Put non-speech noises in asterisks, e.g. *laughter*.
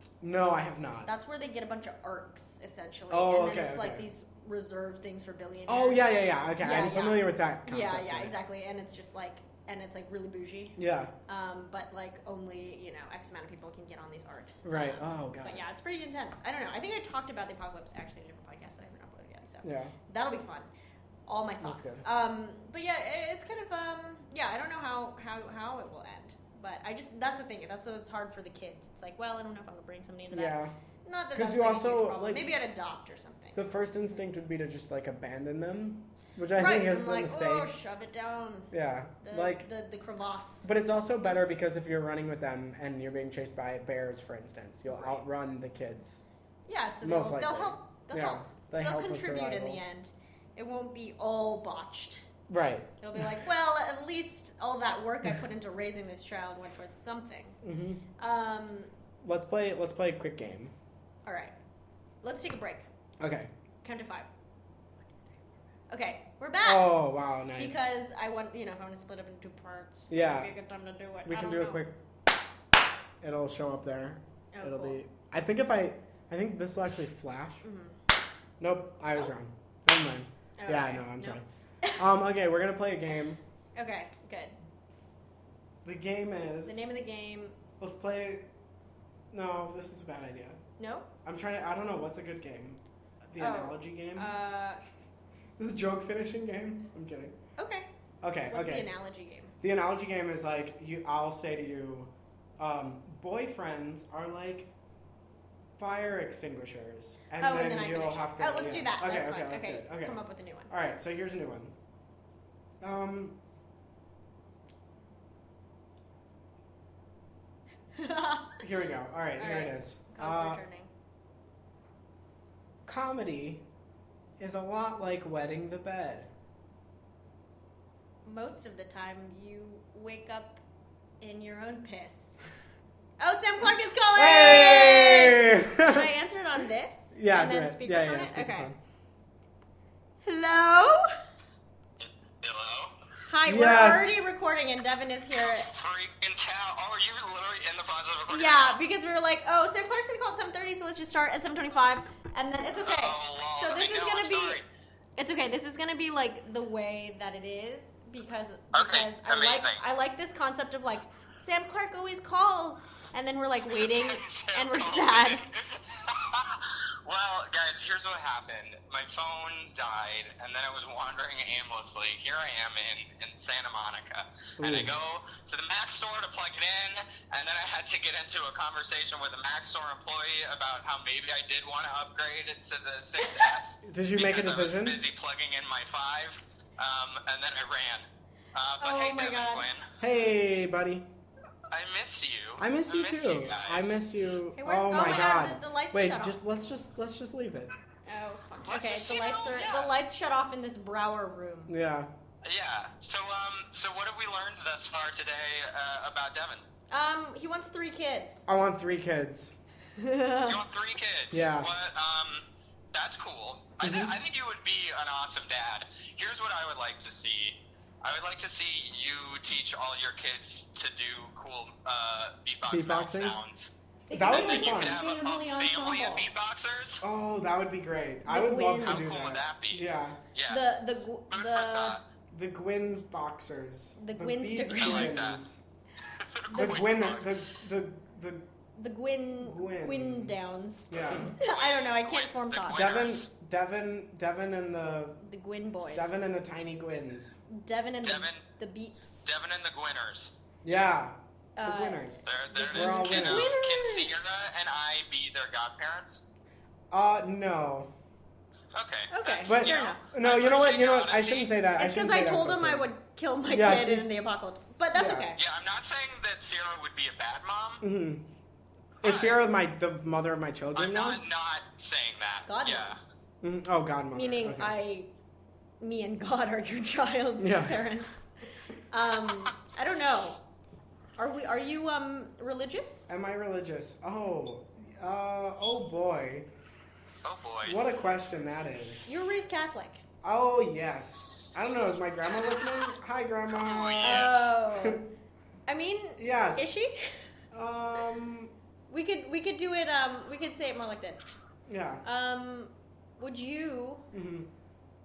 No, I have not. That's where they get a bunch of arcs essentially, Oh, and then okay, it's like okay. these reserved things for billionaires. Oh yeah, yeah, yeah. Okay, Yeah, I'm yeah. familiar with that concept. yeah, yeah, right? exactly. And it's just like, and it's like really bougie. Yeah, Um, but like only you know X amount of people can get on these arcs. right. Um, Oh god. But yeah, it's pretty intense. I don't know. I think I talked about the apocalypse actually in a different podcast that I haven't uploaded yet, so Yeah. that'll be fun. All my That's thoughts. Um, but yeah, i- it's kind of um, yeah. I don't know how how how it will end. But I just that's the thing. That's what's hard for the kids. It's like, well, I don't know if I'm gonna bring somebody into that. Yeah. Not that 'Cause that's you like a also, huge problem. like- Maybe I'd adopt or something. The first instinct would be to just like abandon them, which I right. think is I'm a like, mistake. oh, shove it down yeah. the like the, the crevasse. but it's also better because if you're running with them and you're being chased by bears, for instance, you'll Right. outrun the kids. yeah, so most they'll, they'll likely. help. They'll yeah. help. They They'll help with contribute in survival. the end. It won't be all botched. Right. It'll be like, well, at least all that work I put into raising this child went towards something. hmm Um, Let's play. Let's play a quick game. all right, let's take a break. Okay. Count to five. Okay, we're back Oh wow, nice. Ah! because I want you know if I want to split up into two parts. that Yeah. would be a good time to do it. we I can don't do a know. quick. It'll show up there. Oh, It'll cool. be. I think if I. I think this will actually flash. Mhm. Nope, I was Oh. wrong. Never mind. Yeah, I Okay, know. I'm sorry. *laughs* um. Okay, we're gonna play a game. Okay, good. The game is. The name of the game? Let's play. No, this is a bad idea. No. I'm trying to. I don't know what's a good game. The Oh, analogy game. Uh, the joke finishing game. I'm kidding. okay. Okay. What's okay. the analogy game? The analogy game is like you. I'll say to you, um, boyfriends are like fire extinguishers, and oh, and then, then I you'll finish. have it. to. oh, let's yeah. do that. Okay, That's okay, fine. let's do Okay, it. Okay. come up with a new one. *laughs* All right, so here's a new one. Um, here we go. All right, All here right. it is. Constant Uh, turning. comedy is a lot like wetting *laughs* the bed. most of the time you wake up in your own piss. Oh, Sam Clark is calling! Should I *laughs* answer it on this? yeah, And do then it. speakerphone yeah, yeah, it? Okay. speakerphone. Hello? Hello? Hi, Yes. we're already recording and Devin is here. Freaking town. Oh, are you literally in the process of recording? Yeah, because we were like, oh, Sam Clark's gonna call at 7.30, so let's just start at 7.25. And then it's okay. Oh, wow. So this I is know, gonna I'm be- sorry. It's okay. This is gonna be like the way that it is because because Okay, I like amazing. I like this concept of like Sam Clark always calls and then we're like *laughs* waiting and we're sad. well, guys, here's what happened. My phone died, and then I was wandering aimlessly. Here I am in, in Santa Monica. And I Ooh. go to the Mac store to plug it in, and then I had to get into a conversation with a Mac store employee about how maybe I did want to upgrade it to *laughs* the 6S. Did you make a because decision? I was busy plugging in my 5, um, and then I ran. Uh, but Oh hey, my Devin God. Quinn, Hey, buddy. I miss you. I miss you too. guys. I miss you. Okay, where's- oh, my god. The, the lights Wait, shut just let's just let's just leave it. off. Oh, fuck. Let's Okay, just the shoot lights it are off, yeah. the lights shut off in this Brower room. Yeah. Yeah. So um, so what have we learned thus far today uh, about Devin? Um, he wants three *laughs* kids. I want three kids. You want three kids. Uh, Yeah. Mm-hmm. What um, that that's cool. I, th- I think you would be an awesome dad. Here's what I would like to see. I would like to see you teach all your kids to do cool uh, beatbox mouth Beatboxing? sounds. It That could would be be Then you like fun. could have a, family a family of ensemble. beatboxers. Oh, that would be great. I would love to How do cool would that be? Yeah, Yeah. The the Food for gw- thought. the the Gwyn boxers. The Gwyn Bee stickers. I like that. Gwyns. The Quick Gwyn. box. The the the the Gwyn Gwyn. Gwyn Downs. yeah. *laughs* I don't know. I Gwyn- can't form the thoughts. Gwyn- Devin, Winners. Devin, Devin, and the The Gwyn boys. Devin and the tiny Gwyns. Devin and Devin. the, the Beats. *laughs* Devin and the Gwinners. Yeah, the Uh, winners. There, there We're it is. all Can, uh, winners. can Sierra and I be their godparents? Uh, no. Okay. Okay. that's- But you Fair know, enough. no, you know what? You know what? I Honesty. shouldn't say that. It's shouldn't because I say that told so him I soon. would kill my Yeah, kid she's- in the apocalypse, but that's Yeah. okay. Yeah, I'm not saying that Sierra would be a bad mom. Mhm. Is Sierra my the mother of my I'm children now? not not saying that. Godmother. Yeah. Mhm. Oh, godmother. Meaning okay. I, me and God are your *laughs* child's Yeah. *laughs* parents. Um, I don't know. Are we? Are you um religious? Am I religious? Oh, uh, oh boy, Oh boy. what a question that is. You were raised Catholic. Oh yes. I don't know. Is my grandma listening? Hi, grandma. Oh, Yes. Oh, I mean, *laughs* Yes. is she? Um. We could we could do it. Um, we could say it more like this. Yeah. Um, would you? hmm